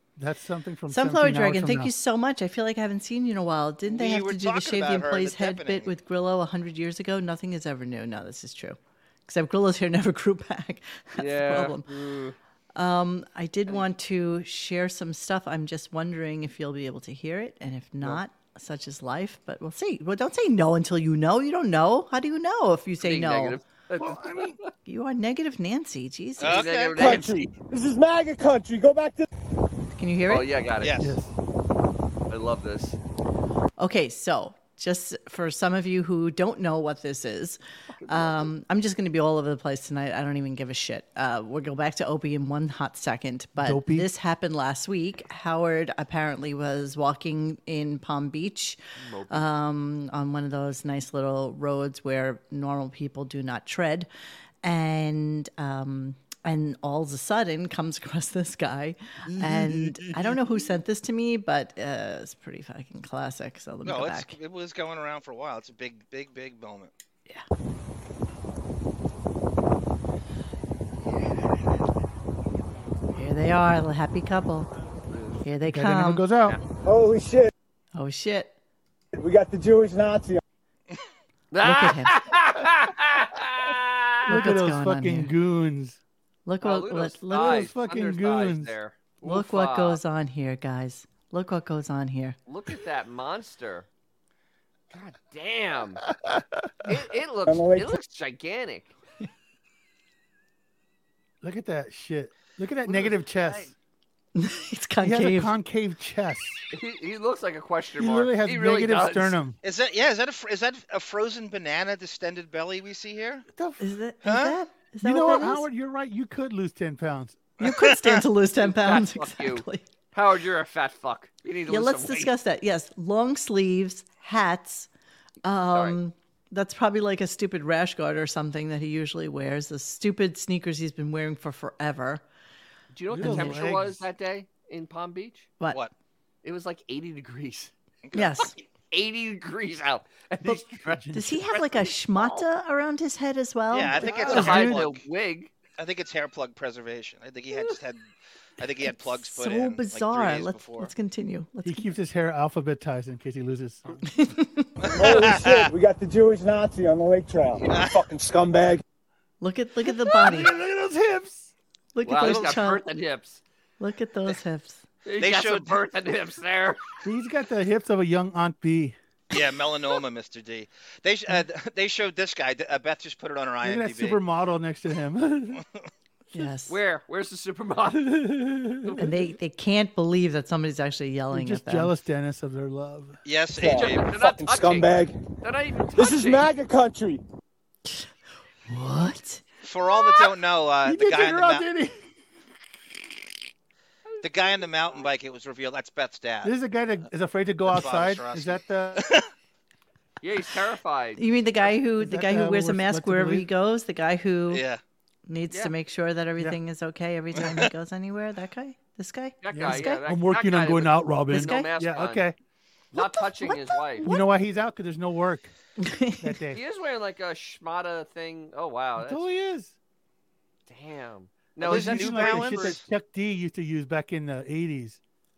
That's something from Sunflower 17 hours Dragon, from thank now. you so much. I feel like I haven't seen you in a while. Didn't they We have were to do the talking shave about the her at employee's the head happening. bit with Grillo 100 years ago? Nothing is ever new. No, this is true. Except Grillo's hair never grew back. That's the Yeah. problem. mm. Um, I did want to share some stuff. I'm just wondering if you'll be able to hear it, and if not, such is life. But we'll see. Well, don't say no until you know. You don't know. How do you know if you say Being no? negative. I mean, You are negative, Nancy. Jesus. Okay. Negative Nancy. Country. This is MAGA country. Go back to. Can you hear Oh it? yeah, I got it. Yes. yes. I love this. Okay, so just for some of you who don't know what this is, um, I'm just going to be all over the place tonight. I don't even give a shit. Uh, we'll go back to Opie in one hot second, but Dopey? this happened last week. Howard apparently was walking in Palm Beach um, on one of those nice little roads where normal people do not tread, and um, and all of a sudden comes across this guy, and I don't know who sent this to me, but uh, it's pretty fucking classic. So let me No, go it's, back. it was going around for a while. It's a big, big, big moment. Here they are, the happy couple. Here they That never come. goes out. Holy shit. oh shit! We got the Jewish Nazi. Look at him. Look at those what's going on fucking here. goons. Look Wow, what look at look, those look, at those thighs, fucking Thunder's thighs goons. there. look Oof, what ah. goes on here, guys. Look what goes on here. Look at that monster. God damn. It, it looks Emily, it looks gigantic. Look at that shit. Look at that Look at negative his chest. eye. it's He has a concave. concave chest. He, he looks like a question He mark. literally has negative does. sternum. Is that yeah? Is that a fr- is that a frozen banana distended belly we see here? What the f- is that? Is Huh? that? Is that you know what, that is? Howard? You're right. You could lose ten pounds. You could stand to lose ten pounds. fuck you. Exactly. Howard, you're a fat fuck. You need to Yeah, lose let's some weight. discuss that. Yes, long sleeves, hats. Um, That's probably like a stupid rash guard or something that he usually wears. The stupid sneakers he's been wearing for forever. Do you know what Little the temperature legs. was that day in Palm Beach? But What? It was like 80 degrees. yes, 80 degrees out. And But he's dressed- does he have like a schmata around his head as well? Yeah, I think it's to a hair hide the plug. wig. I think it's hair plug preservation. I think he had just had. I think he had plugs so put in. like, three bizarre. days let's before. let's continue. Let's He keeps his hair alphabetized in case he loses. Holy shit. We got the Jewish Nazi on the lake trail. Fucking scumbag. look at look at the body. Look at those hips. Look Wow, at he's those got chun- birth and hips. Look at those hips. He's They got some showed- birth and hips there. He's got the hips of a young Aunt B. Yeah, melanoma, Mr. D. They sh- uh, they showed this guy. Uh, Beth just put it on her Look at that IMDb. supermodel next to him. Yes. Where? Where's the supermodel? and they they can't believe that somebody's actually They're yelling just at them. jealous, Dennis, of their love. Yes, Yeah. AJ. They're not Fucking touching. scumbag. They're not even This is touching. MAGA country. What? For all that don't know, uh, he the did guy on figure the out, mou- didn't he? the guy on the mountain bike. It was revealed that's Beth's dad. This is a guy that is afraid to go uh, That's Bob outside. Is Ostrowski. that the? Yeah, he's terrified. You mean the guy who the that guy the who wears a worst mask left to wherever he believe? goes? The guy who Yeah. needs Yeah. to make sure that everything is okay every time he goes anywhere. That guy? This guy? That This guy, yeah, guy? that- I'm working on going out, Robin. This guy? yeah, okay. Not touching his wife. You know why he's out? Because there's no work that day. He is wearing like a schmata thing. Oh wow, that's That's all he is. damn. No, is that He's New like the Balance? Shit that Chuck D used to use back in the 80s.